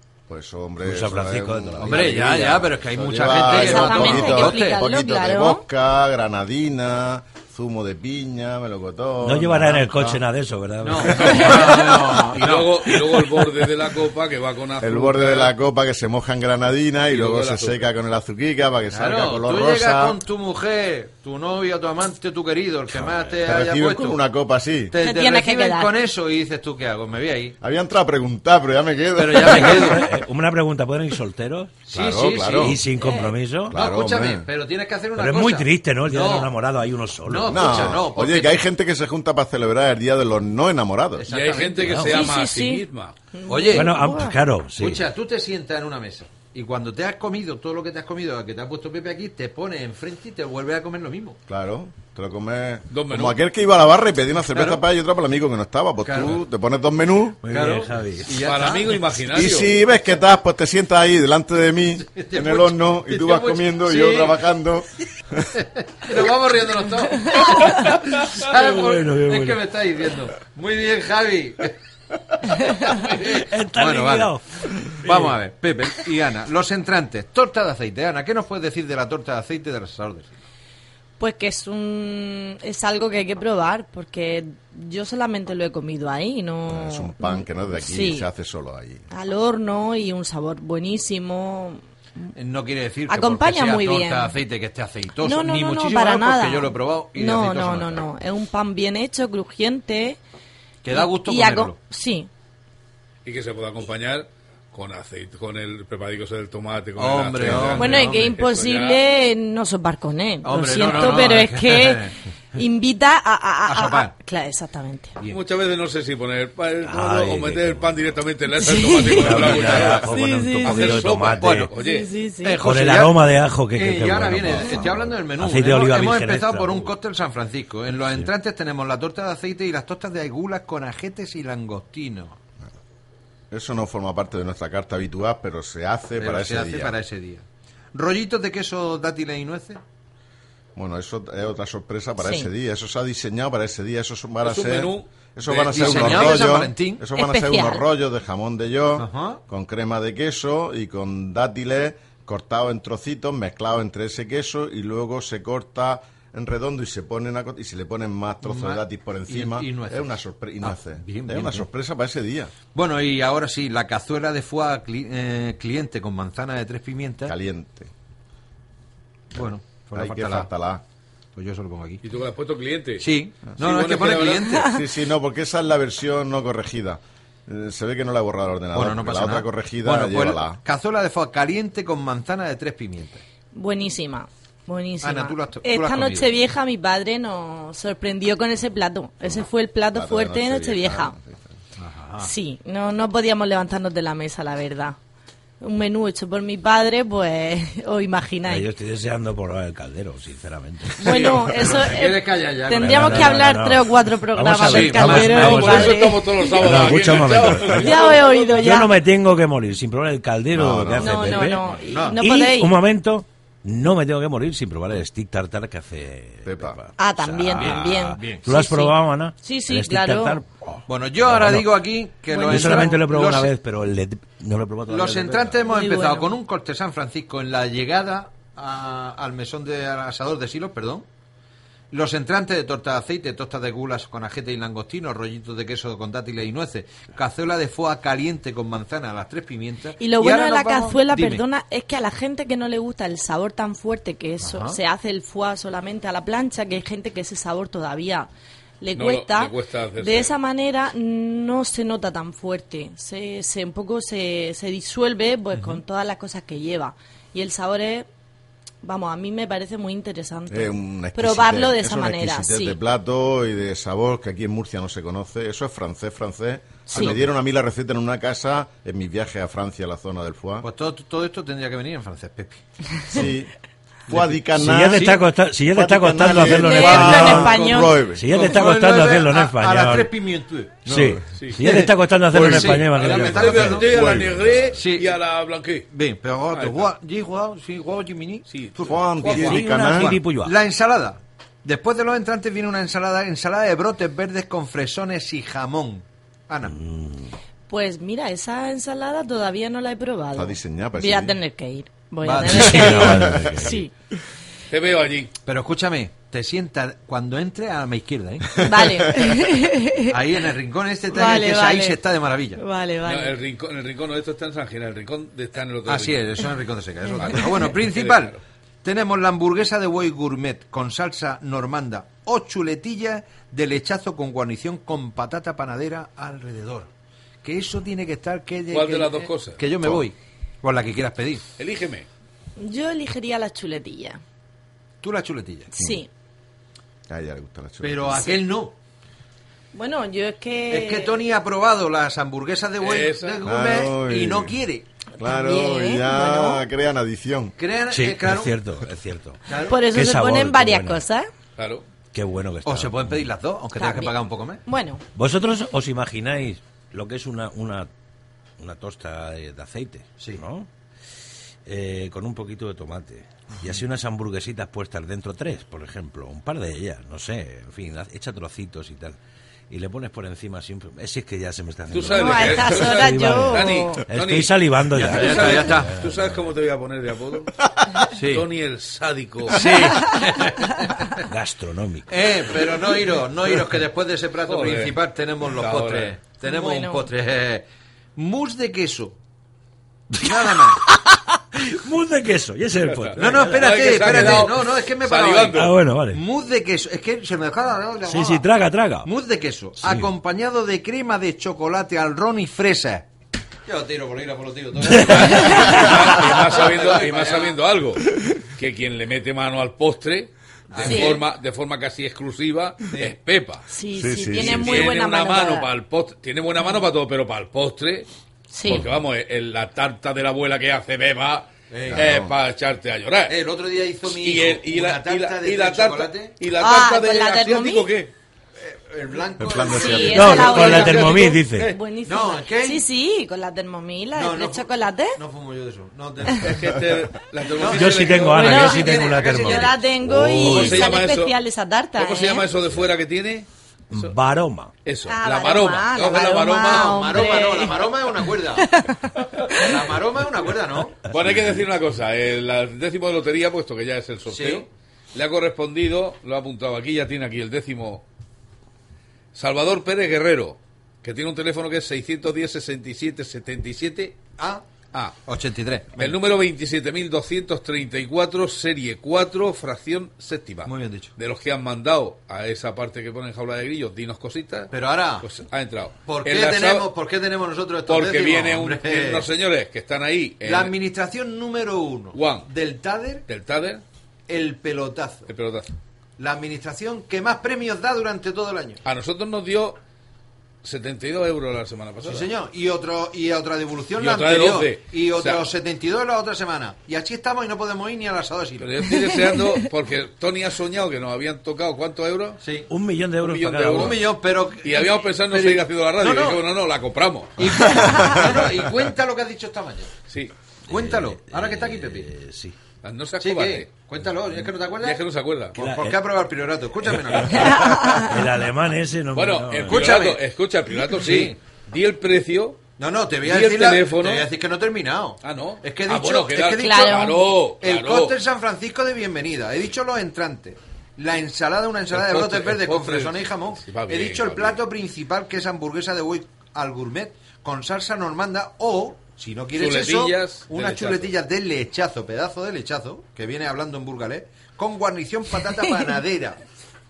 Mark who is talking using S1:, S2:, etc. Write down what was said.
S1: Pues hombre,
S2: Un San Francisco de toda la
S3: Hombre, ya, ya, pero es que hay
S1: Eso
S3: mucha
S1: lleva
S3: gente que no toma
S4: que explicarlo,
S1: poquito de vodka, granadina, zumo de piña, melocotón.
S2: No llevará en el coche nada de eso, ¿verdad?
S3: No, no, no,
S5: Y luego, y luego el borde de la copa que va con azúcar.
S1: El borde de la copa que se moja en granadina y,
S5: Y
S1: luego se
S5: azúcar.
S1: seca con el azuquica para que salga
S3: Claro,
S1: color
S3: tú
S1: rosa.
S3: llegas con tu mujer, tu novio, tu amante, tu querido, el que más te,
S1: Te
S3: haya puesto.
S1: con una copa así.
S3: Te,
S4: Te
S3: te
S4: tienes que
S3: reciben
S4: quedar.
S3: con eso y dices tú, ¿qué hago? Me voy ahí.
S1: Había entrado a preguntar, pero ya me quedo.
S3: Pero ya me quedo.
S2: Eh, Una pregunta, ¿pueden ir solteros?
S3: Sí,
S1: Claro,
S3: sí,
S1: claro.
S3: sí.
S2: Y sin compromiso.
S1: Claro,
S3: no, escúchame,
S1: hombre.
S3: pero tienes que hacer una
S2: Pero es muy triste, ¿no? El día de los enamorados hay uno solo.
S3: No,
S1: No,
S3: escucha, no. porque-
S1: oye, que hay gente que se junta para celebrar el Día de los no enamorados.
S5: Y hay gente que se
S4: Sí,
S5: ama
S4: sí,
S5: a sí,
S4: sí.
S5: misma.
S3: Oye,
S2: Bueno, ah, claro, sí.
S3: escucha, tú te sientas en una mesa y cuando te has comido todo lo que te has comido, que te ha puesto Pepe aquí, te pones enfrente y te vuelves a comer lo mismo.
S1: Claro, te lo comes.
S5: Dos menús.
S1: Como aquel que iba a la barra y pedía una cerveza
S3: Claro.
S1: para él y otra para el amigo que no estaba. Pues
S3: Claro.
S1: tú te pones dos menús.
S2: Muy
S3: Claro.
S2: bien, Javi.
S3: Y ya
S5: Para
S3: está.
S5: amigo imaginario.
S1: Y si ves que estás, pues te sientas ahí delante de mí, en el horno, y tú vas
S3: mucho-
S1: comiendo y yo trabajando.
S3: Y nos vamos riéndonos todos. ¿Sabes por-
S2: bueno, qué
S3: Es
S2: bueno.
S3: que me está diciendo. Muy bien, Javi.
S2: Está
S3: Bueno, vale. Vamos a ver, Pepe y Ana, los entrantes, torta de aceite. Ana, ¿qué nos puedes decir de la torta de aceite de las asadores?
S4: Pues que es un es algo que hay que probar porque yo solamente lo he comido ahí, no
S1: Es un pan que no es de aquí,
S4: Sí.
S1: se hace solo ahí.
S4: al horno y un sabor buenísimo.
S3: No quiere decir que
S4: Acompaña
S3: sea
S4: muy
S3: torta
S4: bien.
S3: de aceite que esté aceitoso,
S4: No, no,
S3: ni
S4: no, no,
S3: muchísimo
S4: para
S3: menos
S4: nada.
S3: porque yo lo he probado y de
S4: no, no, no, no, es un pan bien hecho, crujiente.
S3: Que da gusto
S4: y
S3: comerlo.
S4: Sí,
S5: Y que se puede acompañar con aceite, con el preparadico del tomate. Con
S3: Hombre,
S5: el aceite.
S3: hombre.
S4: bueno, es que es imposible no sopar con él.
S3: Hombre,
S4: lo siento,
S3: no, no,
S4: pero
S3: es que-
S4: invita a, a,
S3: A sopar.
S4: Claro, exactamente.
S5: Muchas veces no sé si poner el pan
S2: Ay,
S5: o
S2: qué
S5: meter el pan directamente en la salsa
S4: Sí.
S5: del tomate con la
S2: de
S5: cuchara.
S2: ajo
S4: Sí,
S2: de tomate.
S5: Bueno, oye.
S3: Eh,
S2: con el aroma de ajo que,
S3: Eh,
S2: que-
S3: y
S2: que
S3: ahora
S2: bueno,
S3: viene, estoy hablando del menú.
S2: Aceite de
S3: hemos
S2: oliva
S3: hemos empezado
S2: extra,
S3: por un cóctel San Francisco. En los entrantes tenemos la torta de aceite y las tostas de aigulas con ajetes y langostino.
S1: Eso no forma parte de nuestra carta habitual, pero se hace
S3: Pero
S1: para
S3: se
S1: ese
S3: hace
S1: día.
S3: para ese día. Rollitos de queso, dátiles y nueces.
S1: Bueno, eso es otra sorpresa para
S4: Sí.
S1: ese día. Eso se ha diseñado para ese día. Eso van a
S5: Es un
S1: ser,
S5: menú
S1: eso van a ser unos rollos. Eso van a ser unos rollos de jamón de york
S3: Ajá.
S1: con crema de queso y con dátiles cortados en trocitos, mezclados entre ese queso y luego se corta en redondo y se ponen a y se le ponen más trozos
S3: Más-
S1: de dátil por encima.
S3: y- y nueces.
S1: es una sorpresa. Y
S3: Ah,
S1: es
S3: bien,
S1: una
S3: bien.
S1: sorpresa para ese día.
S3: Bueno, y ahora sí, la cazuela de foie cli- eh, cliente con manzana de tres pimientas.
S1: Caliente.
S3: Bueno, pues
S1: Hay que
S3: falta la-. Pues yo se lo pongo aquí.
S5: ¿Y tú le has puesto cliente?
S3: Sí. No, no, es que pone cliente.
S1: Sí, sí, no, porque esa es la versión no corregida. Eh, se ve que no la he borrado el ordenador.
S3: Bueno, no pasa
S1: la
S3: nada.
S1: otra corregida
S3: Bueno,
S1: lleva
S3: pues
S1: la.
S3: cazuela de foie caliente con manzana de tres pimientas.
S4: Buenísima. Buenísima.
S3: Ana, tú lo has- tú lo has
S4: Esta noche vieja mi padre nos sorprendió con ese plato. Ese fue el plato, fuerte de
S1: Nochevieja.
S4: Nochevieja. Sí, no, no podíamos levantarnos de la mesa, la verdad. Un menú hecho por mi padre, pues os imagináis.
S2: Yo estoy deseando probar el caldero, sinceramente.
S4: Bueno, eso eh, tendríamos
S2: No,
S4: que
S2: no,
S4: hablar
S2: no.
S4: tres o cuatro programas del caldero de
S2: vamos
S4: mi
S2: a ver.
S5: Por eso
S4: padre.
S5: estamos todos los sábados
S2: No,
S5: aquí
S2: escucha un
S5: enganchados.
S2: momento.
S4: Ya os he oído
S2: Yo
S4: ya.
S2: no me tengo que morir sin probar el caldero
S1: No,
S2: que
S1: no,
S2: hace
S4: no, no,
S2: Pepe.
S4: no, y
S3: No.
S4: no
S2: y,
S4: podéis.
S2: un momento, no me tengo que morir sin probar el stick tartar que hace
S1: Pepa.
S4: Ah, también,
S2: O sea,
S4: también.
S3: bien.
S2: ¿Tú lo has
S4: Sí, sí.
S2: probado, Ana?
S4: Sí, sí,
S2: El stick
S4: claro.
S2: tartar, oh.
S3: Bueno, yo ahora
S2: Bueno,
S3: digo aquí que
S4: Bueno,
S2: Yo solamente lo he probado una vez, pero el de- no lo he probado todavía.
S3: Los entrantes hemos
S4: Muy
S3: empezado
S4: bueno.
S3: con un corte San Francisco en la llegada a- al mesón de al asador de silos, perdón. Los entrantes de torta de aceite, tostas de gulas con ajete y langostino, rollitos de queso con dátiles y nueces, cazuela de foie caliente con manzana las tres pimientas.
S4: Y lo bueno de la
S3: vamos-
S4: cazuela,
S3: Dime.
S4: perdona, es que a la gente que no le gusta el sabor tan fuerte que eso
S3: Ajá.
S4: se hace el foie solamente a la plancha, que hay gente que ese sabor todavía le
S5: No lo-
S4: cuesta,
S5: le cuesta hacerse.
S4: de esa manera no se nota tan fuerte, se, se un poco se, se disuelve pues con todas las cosas que lleva y el sabor es, vamos, a mí me parece muy interesante
S1: Es una
S4: probarlo de
S1: es
S4: esa
S1: una
S4: manera, sí.
S1: de plato y de sabor que aquí en Murcia no se conoce. Eso es francés, francés.
S4: Sí.
S1: Me dieron a mí la receta en una casa en mis viajes a Francia, a la zona del foie.
S3: Pues todo, todo esto tendría que venir en francés, Pepi.
S1: Sí.
S2: Si ya te está, costa- si ya te está costando hacerlo en español. Si ya te está costando hacerlo en
S3: A- A las tres
S2: español.
S3: pimientos.
S2: Sí. Si ya te está costando hacerlo en
S3: Pues sí.
S2: español,
S3: Ahora
S5: A la a la negré
S3: Sí.
S5: y a la blanqué.
S3: Bien, pero ji- gua- sí, jimini.
S5: Sí.
S3: Tú-. La ensalada. Después de los entrantes viene una ensalada, ensalada de brotes verdes con fresones y jamón. Ana.
S4: Pues mira, esa ensalada todavía no la he probado.
S1: Está diseñada para
S4: Voy a tener que ir. Voy a tener
S3: sí,
S4: que.
S5: Te veo allí.
S3: Pero escúchame, te sientas cuando entre a mi izquierda, ¿eh?
S4: Vale.
S3: Ahí en el rincón este, te-
S4: Vale,
S3: que
S4: vale.
S3: ahí se está de maravilla.
S4: Vale,
S5: No,
S4: vale.
S5: el rincón, el rincón, no, esto está en San Ginés, el rincón de- está en el otro
S3: Así
S5: rincón.
S3: es, eso es el rincón de seca. eso es
S5: Vale.
S3: otra cosa. Bueno, principal. Tenemos la hamburguesa de buey gourmet con salsa normanda o chuletillas de lechazo con guarnición con patata panadera alrededor. Que eso tiene que estar... Que,
S5: ¿Cuál
S3: que-
S5: de las dos cosas?
S3: Que yo me voy. Por la que quieras pedir.
S5: Elígeme.
S4: Yo elegiría la chuletilla.
S3: Tú la chuletilla.
S4: Sí.
S1: A ella le gusta la chuleta.
S3: Pero aquel no.
S4: Bueno, yo es que...
S3: Es que Tony ha probado las hamburguesas de buey
S5: Esa.
S3: de
S1: Claro,
S3: y
S1: y-
S3: no quiere.
S1: Claro,
S4: También,
S1: ya
S4: bueno.
S1: crean adicción.
S3: Crean,
S2: Sí,
S3: eh, claro,
S2: es cierto, es cierto.
S3: claro.
S4: Por eso se
S2: sabor,
S4: ponen varias
S2: bueno.
S4: cosas.
S5: Claro.
S2: Qué bueno que está.
S3: O se pueden pedir las dos, aunque tengas que pagar un poco más.
S4: Bueno,
S2: ¿Vosotros os imagináis lo que es una, una, una tosta de, de aceite?
S3: Sí.
S2: ¿No? Eh, con un poquito de tomate. Y así unas hamburguesitas puestas dentro, tres, por ejemplo. Un par de ellas, no sé. En fin, echa trocitos y tal. Y le pones por encima siempre. Es es que ya se me está haciendo.
S5: Tú sabes
S4: No, a estas horas yo-
S5: Dani,
S2: Estoy
S5: Tony,
S2: salivando ya.
S5: ¿tú
S3: ya
S5: sabes-
S3: ya está.
S5: ¿Tú sabes cómo te voy a poner de apodo?
S3: Sí.
S5: Tony el sádico.
S3: Sí.
S2: Gastronómico.
S3: Eh, pero no iros, no iros, que después de ese plato
S5: Joder.
S3: principal tenemos los postres. Tenemos
S4: Bueno.
S3: un postre. Mousse de queso. Nada más.
S2: Mousse de queso, y ese es el postre.
S3: No, no, espérate, espérate. No, no, es que me he parado.
S2: Ah, bueno, vale.
S3: Mousse de queso. Es que se me dejaba la-
S2: Sí, sí, traga, traga.
S3: Mousse de queso, acompañado de crema de chocolate al ron y fresa. Yo tiro por ir a por los tiros. todo.
S5: y más sabiendo, y más sabiendo algo, que quien le mete mano al postre de
S4: Sí.
S5: forma de forma casi exclusiva es Pepa.
S4: sí,
S1: Sí,
S4: sí,
S1: sí,
S4: tiene
S1: sí.
S4: muy
S5: tiene
S4: buena
S5: una
S4: mano.
S5: mano
S4: para-
S5: para el postre, tiene buena mano para todo, pero para el postre,
S4: Sí.
S5: porque vamos, en la tarta de la abuela que hace Beba
S3: Eh,
S5: es para echarte a llorar.
S3: El otro día hizo mi
S5: y, el- y
S3: una
S5: la, y
S3: tarta
S5: la,
S3: de
S5: y la tarta
S3: chocolate.
S5: y la
S4: Ah,
S5: tarta de
S4: ¿con la
S5: asiático
S4: Thermomix?
S5: qué?
S3: El blanco.
S1: En plan de
S3: el-.
S4: Sí,
S2: No,
S4: la
S2: con la. Thermomix, dice.
S4: Buenísima.
S3: No, ¿qué?
S4: Sí, sí, con la termomila,
S3: No,
S4: de
S3: no,
S4: chocolate.
S3: No fumo yo de eso. No, te-
S5: Es que este, la Thermomix
S2: Yo sí tengo, Ana,
S4: Bueno,
S2: yo sí tengo una
S3: ¿qué se
S2: Thermomix.
S4: Yo la tengo
S5: ¿Cómo
S4: y sale
S5: eso?
S4: especial esa tarta.
S5: ¿Cómo se
S4: ¿eh?
S5: llama eso de fuera que tiene?
S2: Baroma.
S5: Eso,
S4: Ah,
S5: la
S4: baroma,
S5: maroma.
S4: la
S5: Coge la
S4: baroma.
S5: maroma.
S3: No, maroma no,
S4: hombre.
S3: la maroma es una cuerda. La maroma es una cuerda, ¿no?
S5: Bueno, hay que decir una cosa. El décimo de lotería, puesto que ya es el sorteo,
S3: Sí.
S5: le ha correspondido, lo ha apuntado aquí, ya tiene aquí el décimo, Salvador Pérez Guerrero, que tiene un teléfono que es 610 67 77
S3: Ah,
S5: A.
S3: 83.
S5: El número 27.234, serie 4, fracción séptima.
S3: Muy bien dicho.
S5: De los que han mandado a esa parte que ponen jaula de grillos, dinos cositas.
S3: Pero ahora,
S5: Pues ha entrado.
S3: ¿por
S5: En
S3: qué, tenemos, ¿por qué tenemos nosotros estos
S5: Porque
S3: décimos,
S5: viene un- vienen unos señores que están ahí. en-
S3: La administración número uno
S5: Juan.
S3: del TADER,
S5: del TADER,
S3: el pelotazo.
S5: el pelotazo.
S3: La administración que más premios da durante todo el año.
S5: A nosotros nos dio 72 euros la semana pasada.
S3: Sí, señor. Y otro y otra devolución
S5: Y
S3: la
S5: otra de
S3: anterior.
S5: 12.
S3: Y
S5: O sea-
S3: otros 72 la otra semana. Y así estamos y no podemos ir ni al asado de Silo.
S5: Pero yo estoy deseando, porque Tony ha soñado que nos habían tocado ¿cuántos euros?
S3: Sí.
S2: Un millón de euros
S5: Un millón
S2: para cada
S5: de
S2: uno.
S3: Un millón, pero...
S5: Y habíamos pensado en seguir haciendo la radio.
S3: No,
S5: y
S3: no.
S5: dijimos, no, no, la compramos.
S3: Y, no, no, y cuenta lo que has dicho esta mañana.
S5: Sí.
S3: Cuéntalo. Ahora que está aquí Pepe.
S2: Eh, sí.
S5: No seas
S3: Sí,
S5: cobarde.
S3: ¿qué? Cuéntalo. ¿Es que no te acuerdas?
S5: Ya es que no se acuerda.
S3: ¿Por,
S2: la-
S3: por
S2: eh.
S3: qué ha aprobado el priorato? Escúchame.
S2: El alemán ese no
S5: Bueno,
S2: no,
S5: el
S3: Escúchame.
S5: priorato, escucha, el priorato sí. Di el precio
S3: No, no, te voy a decir, la-
S5: teléfono.
S3: te voy a decir que no he terminado.
S5: Ah, no.
S3: Es que he
S5: Ah,
S3: dicho,
S5: bueno, que
S3: es que he dicho
S5: Claro,
S3: el
S5: claro.
S3: cóctel San Francisco de bienvenida. He dicho los entrantes. La ensalada, una ensalada
S5: El
S3: de brotes verdes con fresón y jamón.
S5: Sí,
S3: He dicho el plato principal que es hamburguesa de buey al gourmet con salsa normanda o, si no quieres
S5: Chuletillas
S3: eso, unas chuletillas de lechazo, pedazo de lechazo, que viene hablando en burgalés, con guarnición patata panadera.